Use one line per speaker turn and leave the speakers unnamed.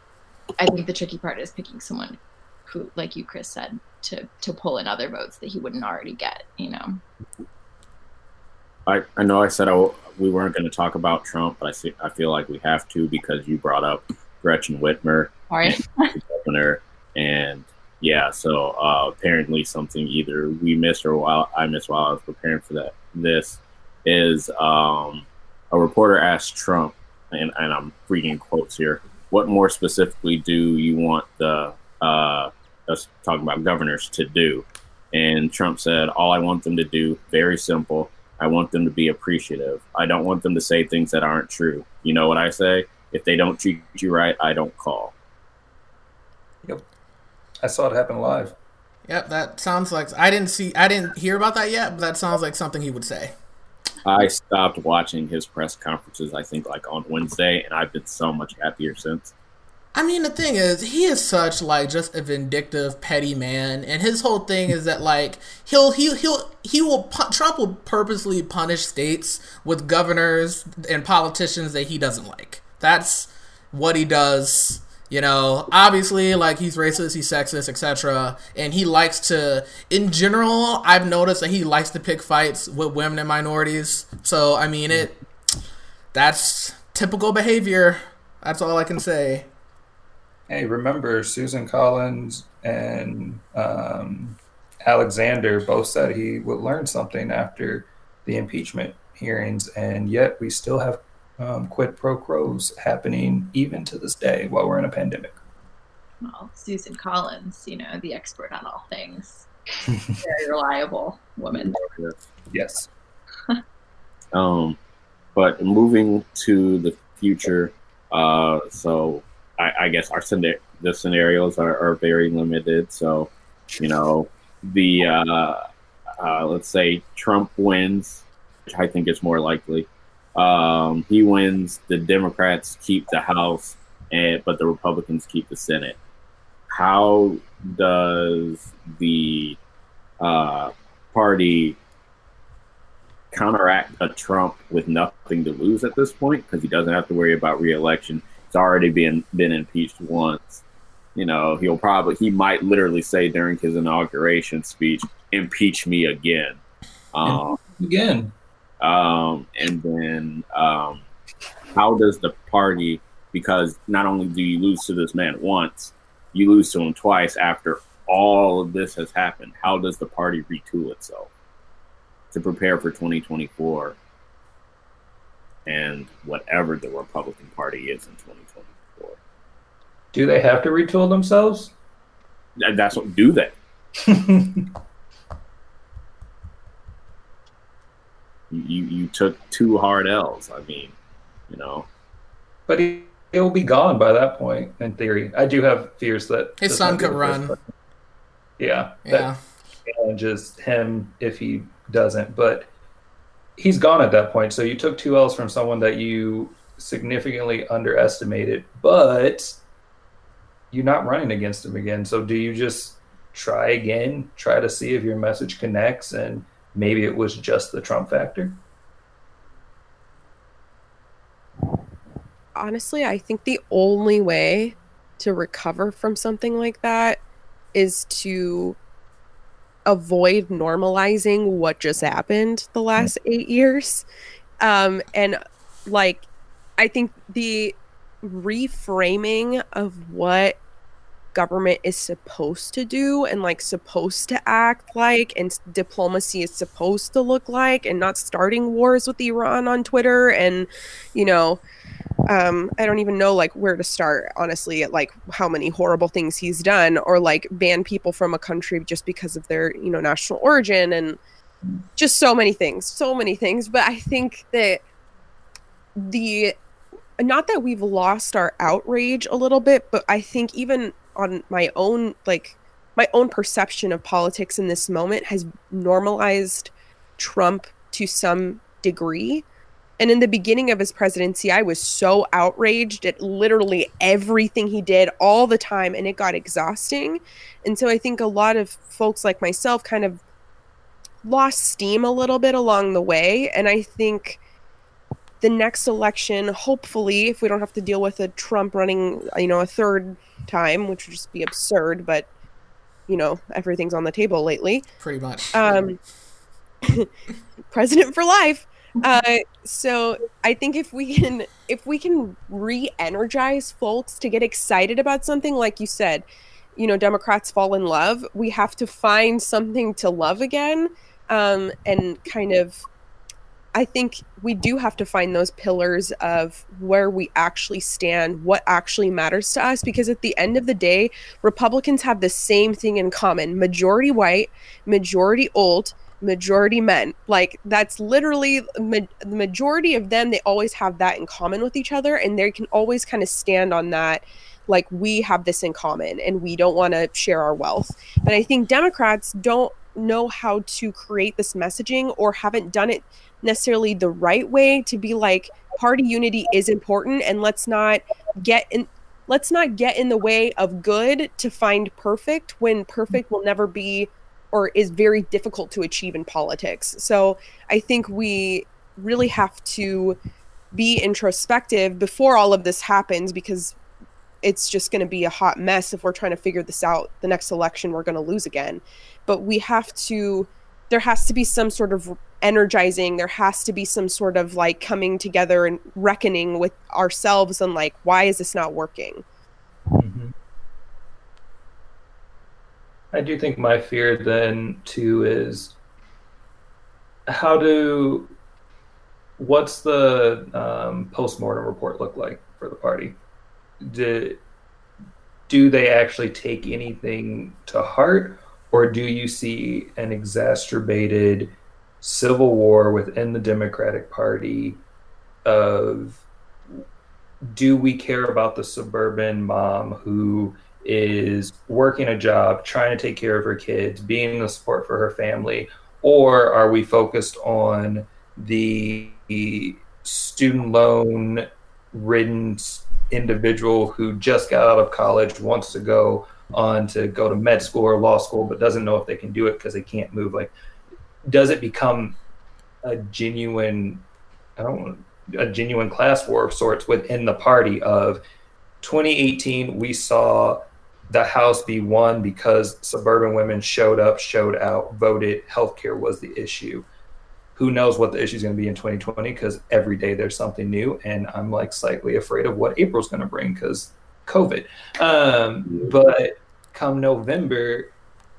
I think the tricky part is picking someone who, like you, Chris said, to to pull in other votes that he wouldn't already get. You know.
I, I know I said I, we weren't going to talk about Trump, but I see, I feel like we have to because you brought up Gretchen Whitmer,
Sorry.
governor, and yeah, so uh, apparently something either we missed or while I missed while I was preparing for that. This is um, a reporter asked Trump, and, and I'm reading quotes here. What more specifically do you want the uh, us talking about governors to do? And Trump said, All I want them to do, very simple. I want them to be appreciative. I don't want them to say things that aren't true. You know what I say? If they don't treat you right, I don't call.
Yep. I saw it happen live.
Yep, that sounds like I didn't see, I didn't hear about that yet, but that sounds like something he would say.
I stopped watching his press conferences, I think, like on Wednesday, and I've been so much happier since.
I mean, the thing is, he is such like just a vindictive, petty man, and his whole thing is that like he'll he he'll he will Trump will purposely punish states with governors and politicians that he doesn't like. That's what he does. You know, obviously, like he's racist, he's sexist, etc. And he likes to, in general, I've noticed that he likes to pick fights with women and minorities. So, I mean, it that's typical behavior. That's all I can say.
Hey, remember Susan Collins and um, Alexander both said he would learn something after the impeachment hearings, and yet we still have um, quid pro quos happening even to this day while we're in a pandemic.
Well, Susan Collins, you know, the expert on all things. Very reliable woman.
Yes.
Um, but moving to the future, uh, so I, I guess our the scenarios are, are very limited. So, you know, the uh, uh, let's say Trump wins, which I think is more likely. Um, he wins. The Democrats keep the House, and but the Republicans keep the Senate. How does the uh, party counteract a Trump with nothing to lose at this point because he doesn't have to worry about reelection. Already been been impeached once. You know, he'll probably he might literally say during his inauguration speech, "Impeach me again." Um,
Again,
um, and then um, how does the party? Because not only do you lose to this man once, you lose to him twice after all of this has happened. How does the party retool itself to prepare for 2024 and whatever the Republican Party is in 2024?
Do they have to retool themselves?
That's what do they? You, you you took two hard L's. I mean, you know,
but he, he'll be gone by that point, in theory. I do have fears that
His son could run.
person. Yeah,
Yeah.
that challenges him if he doesn't. But he's gone at that point. So you took two L's from someone that you significantly underestimated, but you're not running against him again. So do you just try again, try to see if your message connects, and maybe it was just the Trump factor?
honestly, I think the only way to recover from something like that is to avoid normalizing what just happened the last eight years. Um, and like, I think the reframing of what government is supposed to do and like supposed to act like and diplomacy is supposed to look like and not starting wars with Iran on Twitter and you know um i don't even know like where to start honestly at like how many horrible things he's done or like ban people from a country just because of their you know national origin and just so many things so many things. But i think that the not that we've lost our outrage a little bit but i think even on my own like my own perception of politics in this moment has normalized trump to some degree and in the beginning of his presidency, I was so outraged at literally everything he did all the time, and it got exhausting. And so I think a lot of folks like myself kind of lost steam a little bit along the way. And I think the next election, hopefully, if we don't have to deal with a Trump running, you know, a third time, which would just be absurd, but you know, everything's on the table lately
pretty much.
um, president for life. Uh, so I think if we can if we can re-energize folks to get excited about something, like you said, you know, Democrats fall in love. We have to find something to love again, um, and kind of. I think we do have to find those pillars of where we actually stand, what actually matters to us, because at the end of the day, Republicans have the same thing in common majority white, majority old, majority men. Like that's literally ma- the majority of them. They always have that in common with each other, and they can always kind of stand on that. Like we have this in common, and we don't want to share our wealth. But I think Democrats don't know how to create this messaging or haven't done it necessarily the right way to be like party unity is important and let's not get in let's not get in the way of good to find perfect when perfect will never be or is very difficult to achieve in politics. So I think we really have to be introspective before all of this happens because it's just going to be a hot mess if we're trying to figure this out. The next election, we're going to lose again. But we have to, there has to be some sort of energizing. There has to be some sort of like coming together and reckoning with ourselves and like, why is this not working? Mm-hmm.
I do think my fear then too is how do what's the um, post-mortem report look like for the party? Do, do they actually take anything to heart, or do you see an exacerbated civil war within the Democratic Party of do we care about the suburban mom who is working a job, trying to take care of her kids, being the support for her family, or are we focused on the student loan ridden individual who just got out of college, wants to go on to go to med school or law school, but doesn't know if they can do it because they can't move? Like, does it become a genuine, I don't want a genuine class war of sorts within the party of 2018 we saw the House be won because suburban women showed up, showed out, voted. Healthcare was the issue. Who knows what the issue is going to be in 2020? Because every day there's something new, and I'm like slightly afraid of what April's going to bring because COVID. Um, but come November,